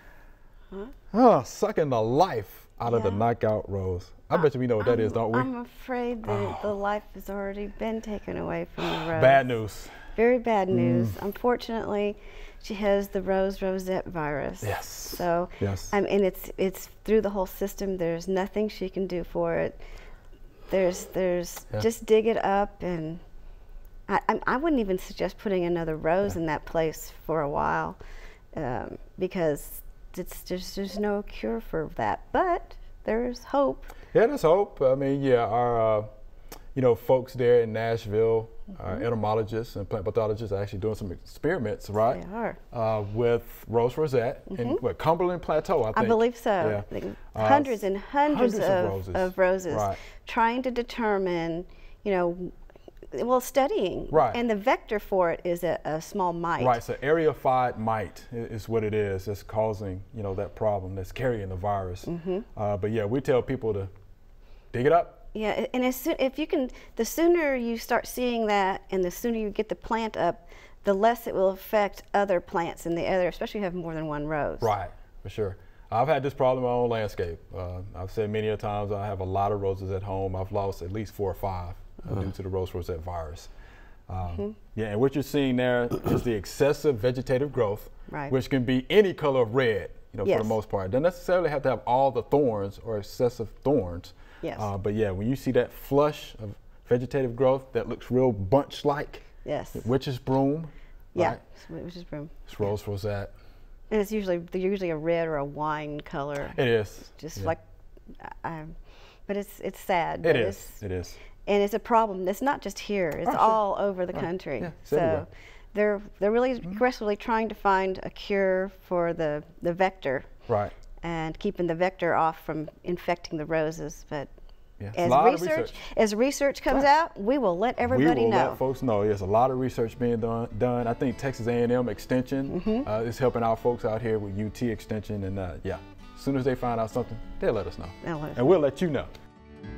Huh? Oh, sucking the life out yeah. of the knockout rose. I bet you we know what that I'm, is, don't we? I'm afraid that oh. the life has already been taken away from the rose. Bad news. Very bad news. Mm. Unfortunately, she has the rose rosette virus. Yes. So, yes. Um, and it's it's through the whole system. There's nothing she can do for it. There's there's yeah. just dig it up and I, I wouldn't even suggest putting another rose yeah. in that place for a while um, because it's just there's no cure for that. But there's hope. Yeah, there's hope. I mean, yeah, our uh, you know folks there in Nashville mm-hmm. entomologists and plant pathologists are actually doing some experiments, right? They are. Uh, with rose rosette mm-hmm. in what, Cumberland Plateau, I think. I believe so. Yeah. Uh, hundreds and hundreds, hundreds of, of, roses, of roses right. trying to determine, you know, well, studying. Right. And the vector for it is a, a small mite. Right. So eriophyid mite is what it is that's causing, you know, that problem that's carrying the virus. Mm-hmm. Uh, but yeah, we tell people to dig it up, yeah, and as soon, if you can, the sooner you start seeing that, and the sooner you get the plant up, the less it will affect other plants in the other, especially if you have more than one rose. Right, for sure. I've had this problem in my own landscape. Uh, I've said many a times I have a lot of roses at home. I've lost at least four or five uh, due to the rose rosette virus. Um, mm-hmm. Yeah, and what you're seeing there is the excessive vegetative growth, right. which can be any color of red, you know, yes. for the most part. It doesn't necessarily have to have all the thorns or excessive thorns. Yes. Uh, but yeah, when you see that flush of vegetative growth that looks real bunch-like. Yes. Witch's broom. Yeah, right? witch's broom. It's rose rosette. And it's usually they're usually a red or a wine color. It is. Just yeah. like, um, but it's it's sad. It is. It is. And it's a problem. It's not just here. It's oh, sure. all over the country. Yeah, so. Everywhere. They're they're really mm-hmm. aggressively trying to find a cure for the the vector. Right and keeping the vector off from infecting the roses. But yeah, as research, research, as research comes right. out, we will let everybody we will know. let folks know. There's a lot of research being done. done. I think Texas A&M Extension mm-hmm. uh, is helping our folks out here with UT Extension, and uh, yeah, as soon as they find out something, they'll let us know, let us and we'll let you know.